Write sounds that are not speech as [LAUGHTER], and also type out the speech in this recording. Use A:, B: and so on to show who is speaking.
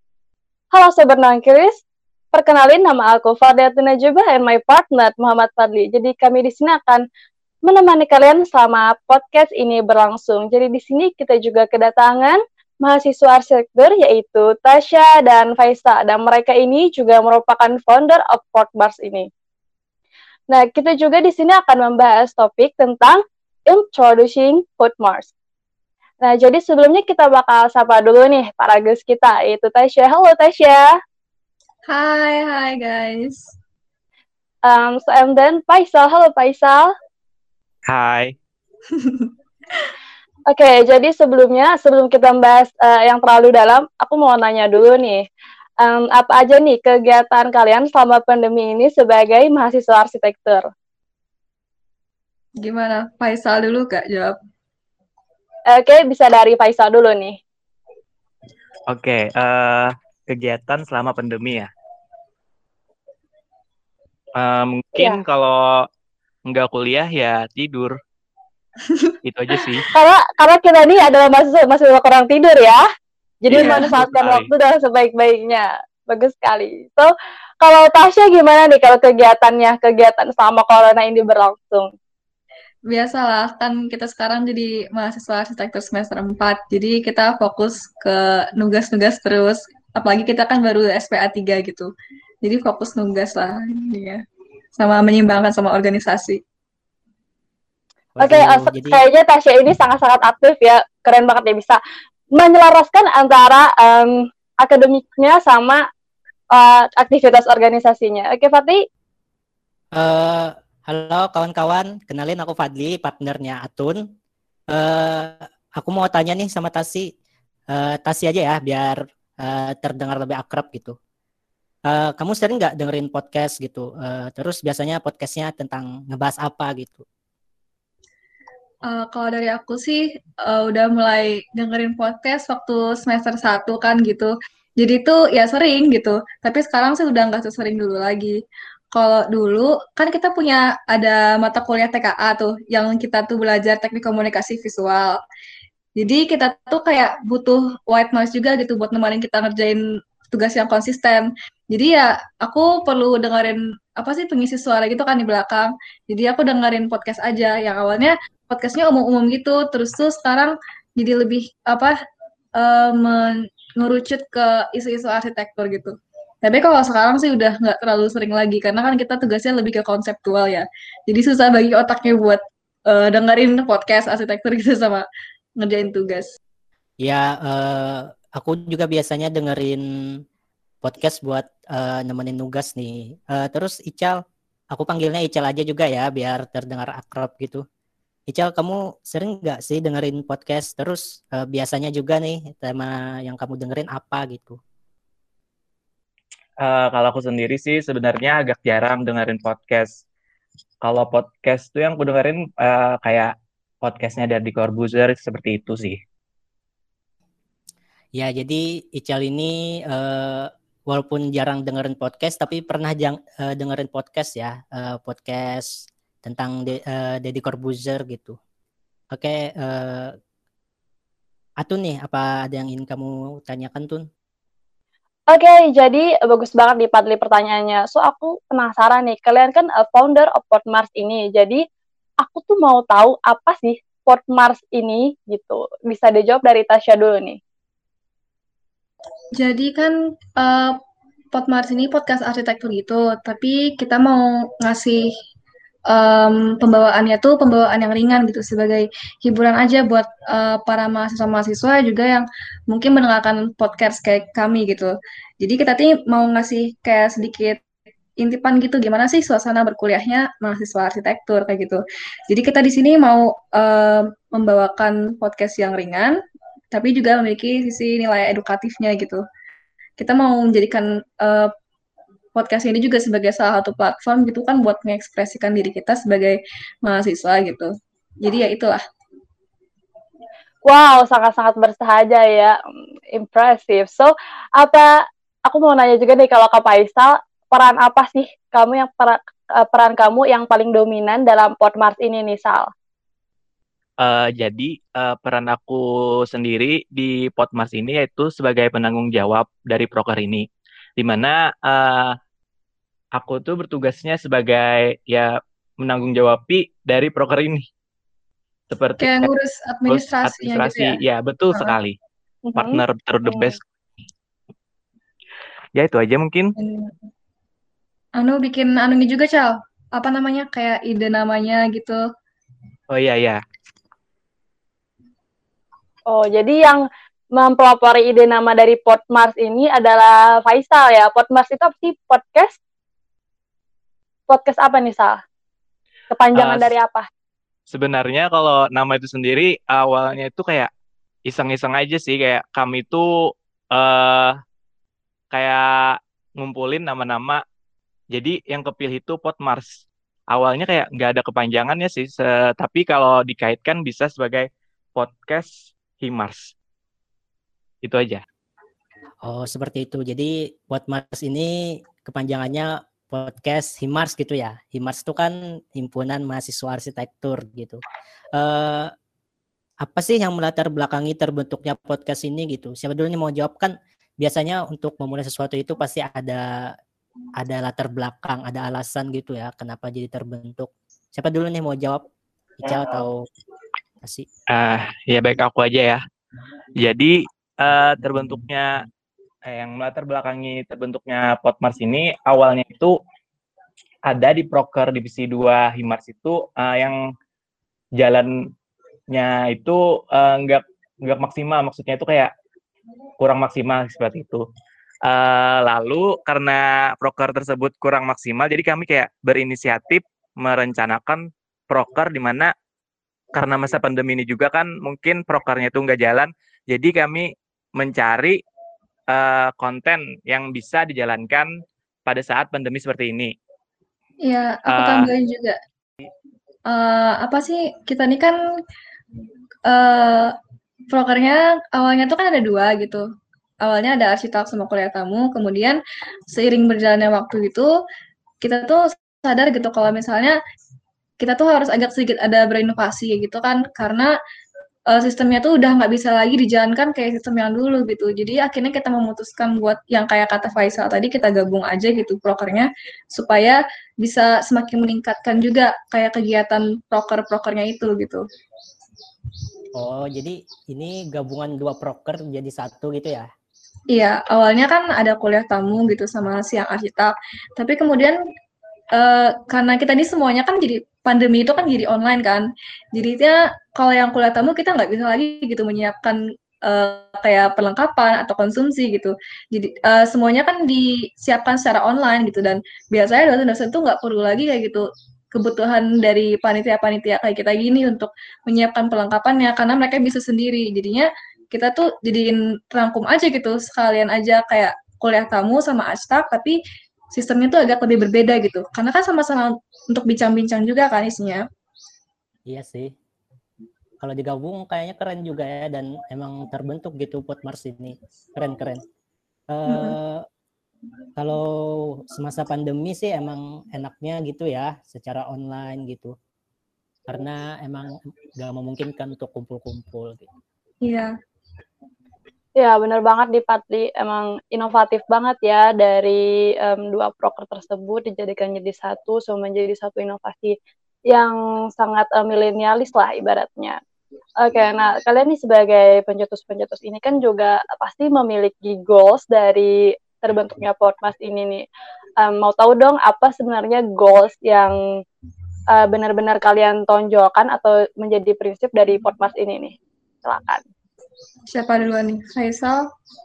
A: Halo Sobat Nongkiris, perkenalin nama aku Fardiatuna Najubah and my partner Muhammad Fadli. Jadi kami di sini akan menemani kalian selama podcast ini berlangsung. Jadi di sini kita juga kedatangan mahasiswa arsitektur yaitu Tasya dan Faisa dan mereka ini juga merupakan founder of Port Bars ini. Nah, kita juga di sini akan membahas topik tentang introducing Food Mars. Nah, jadi sebelumnya kita bakal sapa dulu nih para guys kita, yaitu Tasya. Halo Tasya.
B: Hai, hai guys.
A: Um, so and then Faisal. Halo Faisal.
C: Hai. [LAUGHS]
A: Oke, okay, jadi sebelumnya sebelum kita membahas uh, yang terlalu dalam, aku mau nanya dulu nih, um, apa aja nih kegiatan kalian selama pandemi ini sebagai mahasiswa arsitektur?
B: Gimana? Faisal dulu kak jawab.
A: Oke, okay, bisa dari Faisal dulu nih.
C: Oke, okay, uh, eh, kegiatan selama pandemi ya. Uh, mungkin ya. kalau nggak kuliah ya tidur itu aja sih.
A: Karena karena kita ini adalah mahasiswa mahasiswa kurang tidur ya. Jadi yeah, manfaatkan waktu dengan sebaik-baiknya. Bagus sekali. So kalau Tasya gimana nih kalau kegiatannya kegiatan selama corona ini berlangsung?
B: Biasalah kan kita sekarang jadi mahasiswa arsitektur semester 4 jadi kita fokus ke nugas-nugas terus. Apalagi kita kan baru SPA 3 gitu. Jadi fokus nugas lah ya sama menyimbangkan sama organisasi
A: Oke, okay, uh, jadi... kayaknya Tasya ini sangat-sangat aktif ya, keren banget ya bisa menyelaraskan antara um, akademiknya sama uh, aktivitas organisasinya. Oke, okay, Fatih.
D: Uh, halo kawan-kawan, kenalin aku Fadli, partnernya Atun. Uh, aku mau tanya nih sama Tasi, uh, Tasi aja ya, biar uh, terdengar lebih akrab gitu. Uh, kamu sering nggak dengerin podcast gitu? Uh, terus biasanya podcastnya tentang ngebahas apa gitu?
B: Uh, kalau dari aku sih uh, udah mulai dengerin podcast waktu semester 1 kan gitu. Jadi itu ya sering gitu. Tapi sekarang sih udah nggak sesering dulu lagi. Kalau dulu kan kita punya ada mata kuliah TKA tuh yang kita tuh belajar teknik komunikasi visual. Jadi kita tuh kayak butuh white noise juga gitu buat nemenin kita ngerjain tugas yang konsisten. Jadi ya aku perlu dengerin apa sih pengisi suara gitu kan di belakang. Jadi aku dengerin podcast aja. Yang awalnya podcastnya umum-umum gitu. Terus tuh sekarang jadi lebih apa uh, mengerucut ke isu-isu arsitektur gitu. Tapi kalau sekarang sih udah nggak terlalu sering lagi. Karena kan kita tugasnya lebih ke konseptual ya. Jadi susah bagi otaknya buat uh, dengerin podcast arsitektur gitu sama ngerjain tugas.
D: Ya uh, aku juga biasanya dengerin podcast buat uh, nemenin tugas nih uh, terus Ical aku panggilnya Ical aja juga ya biar terdengar akrab gitu Ical, kamu sering nggak sih dengerin podcast? Terus uh, biasanya juga nih tema yang kamu dengerin apa gitu?
C: Uh, kalau aku sendiri sih sebenarnya agak jarang dengerin podcast. Kalau podcast tuh yang aku dengerin uh, kayak podcastnya dari Corbuzier seperti itu sih.
D: Ya, jadi Ical ini uh, walaupun jarang dengerin podcast, tapi pernah jang, uh, dengerin podcast ya, uh, podcast tentang De, uh, Deddy Corbuzier gitu. Oke, okay, uh, Atun nih, apa ada yang ingin kamu tanyakan Tun?
A: Oke, okay, jadi bagus banget nih Padli pertanyaannya. So aku penasaran nih, kalian kan founder of Port Mars ini. Jadi aku tuh mau tahu apa sih Port Mars ini gitu. Bisa dijawab dari Tasya dulu nih.
B: Jadi kan uh, Port Mars ini podcast arsitektur gitu, tapi kita mau ngasih um, pembawaannya tuh pembawaan yang ringan gitu sebagai hiburan aja buat uh, para mahasiswa-mahasiswa juga yang mungkin mendengarkan podcast kayak kami gitu. Jadi kita tuh mau ngasih kayak sedikit intipan gitu gimana sih suasana berkuliahnya mahasiswa arsitektur kayak gitu. Jadi kita di sini mau uh, membawakan podcast yang ringan tapi juga memiliki sisi nilai edukatifnya gitu. Kita mau menjadikan uh, podcast ini juga sebagai salah satu platform gitu kan buat mengekspresikan diri kita sebagai mahasiswa gitu. Jadi ya itulah.
A: Wow, sangat-sangat bersahaja ya. Impressive. So, apa aku mau nanya juga nih kalau Kak Faisal, peran apa sih kamu yang per, uh, peran kamu yang paling dominan dalam Podmars ini nih Sal?
C: Uh, jadi uh, peran aku sendiri di Podmars ini yaitu sebagai penanggung jawab dari proker ini, di mana uh, aku tuh bertugasnya sebagai ya menanggung jawabi dari proker ini.
B: Seperti kayak ngurus administrasi,
C: administrasi gitu ya? ya betul uh sekali. Uh-huh. Partner ter the best. Ya itu aja mungkin.
B: Anu bikin anu ini juga Cal. Apa namanya kayak ide namanya gitu.
C: Oh iya iya.
A: Oh, jadi yang mempelopori ide nama dari Podmars ini adalah Faisal ya. Podmars itu apa sih? Podcast? Podcast apa nih, Sal? Kepanjangan uh, dari apa?
C: Sebenarnya kalau nama itu sendiri awalnya itu kayak iseng-iseng aja sih kayak kami itu uh, kayak ngumpulin nama-nama. Jadi yang kepilih itu Podmars. Awalnya kayak nggak ada kepanjangannya sih, tapi kalau dikaitkan bisa sebagai podcast Himars. Itu aja.
D: Oh, seperti itu. Jadi buat Mars ini kepanjangannya podcast Himars gitu ya. Himars itu kan himpunan mahasiswa arsitektur gitu. Uh, apa sih yang melatar belakangi terbentuknya podcast ini gitu? Siapa dulu nih mau jawab kan biasanya untuk memulai sesuatu itu pasti ada ada latar belakang, ada alasan gitu ya kenapa jadi terbentuk. Siapa dulu nih mau jawab? Ica atau
C: kasih? Uh, ya baik aku aja ya. Jadi uh, terbentuknya eh, yang melatar belakangi terbentuknya Potmars ini awalnya itu ada di proker divisi 2 Himars itu uh, yang jalannya itu nggak uh, nggak maksimal maksudnya itu kayak kurang maksimal seperti itu. Uh, lalu karena proker tersebut kurang maksimal, jadi kami kayak berinisiatif merencanakan proker di mana karena masa pandemi ini juga kan mungkin prokernya itu nggak jalan, jadi kami mencari uh, konten yang bisa dijalankan pada saat pandemi seperti ini.
B: Iya, aku uh, tambahin juga. Uh, apa sih kita ini kan uh, prokernya awalnya tuh kan ada dua gitu. Awalnya ada arsitek sama kuliah tamu, kemudian seiring berjalannya waktu itu kita tuh sadar gitu kalau misalnya kita tuh harus agak sedikit ada berinovasi gitu kan karena uh, sistemnya tuh udah nggak bisa lagi dijalankan kayak sistem yang dulu gitu. Jadi akhirnya kita memutuskan buat yang kayak kata Faisal tadi kita gabung aja gitu prokernya supaya bisa semakin meningkatkan juga kayak kegiatan proker-prokernya itu gitu.
D: Oh, jadi ini gabungan dua proker jadi satu gitu ya?
B: Iya, awalnya kan ada kuliah tamu gitu sama siang arsitek. Tapi kemudian uh, karena kita ini semuanya kan jadi pandemi itu kan jadi online kan. Jadinya kalau yang kuliah tamu kita nggak bisa lagi gitu menyiapkan uh, kayak perlengkapan atau konsumsi gitu. Jadi uh, semuanya kan disiapkan secara online gitu dan biasanya dosen-dosen tuh nggak perlu lagi kayak gitu kebutuhan dari panitia-panitia kayak kita gini untuk menyiapkan perlengkapannya karena mereka bisa sendiri. Jadinya kita tuh jadiin rangkum aja gitu sekalian aja kayak kuliah tamu sama astak tapi sistemnya tuh agak lebih berbeda gitu. Karena kan sama-sama untuk bincang-bincang juga kan isinya.
D: Iya sih. Kalau digabung kayaknya keren juga ya dan emang terbentuk gitu pot Mars ini. Keren-keren. Uh, hmm. Kalau semasa pandemi sih emang enaknya gitu ya, secara online gitu. Karena emang gak memungkinkan untuk kumpul-kumpul gitu.
B: Iya.
A: Ya, benar banget di Patli. Emang inovatif banget ya dari um, dua proker tersebut dijadikan jadi satu, so menjadi satu inovasi yang sangat uh, milenialis lah ibaratnya. Oke, okay, nah kalian nih sebagai pencetus-pencetus ini kan juga pasti memiliki goals dari terbentuknya podcast ini nih. Um, mau tahu dong apa sebenarnya goals yang uh, benar-benar kalian tonjolkan atau menjadi prinsip dari podcast ini nih? Silakan.
B: Siapa duluan nih? Faisal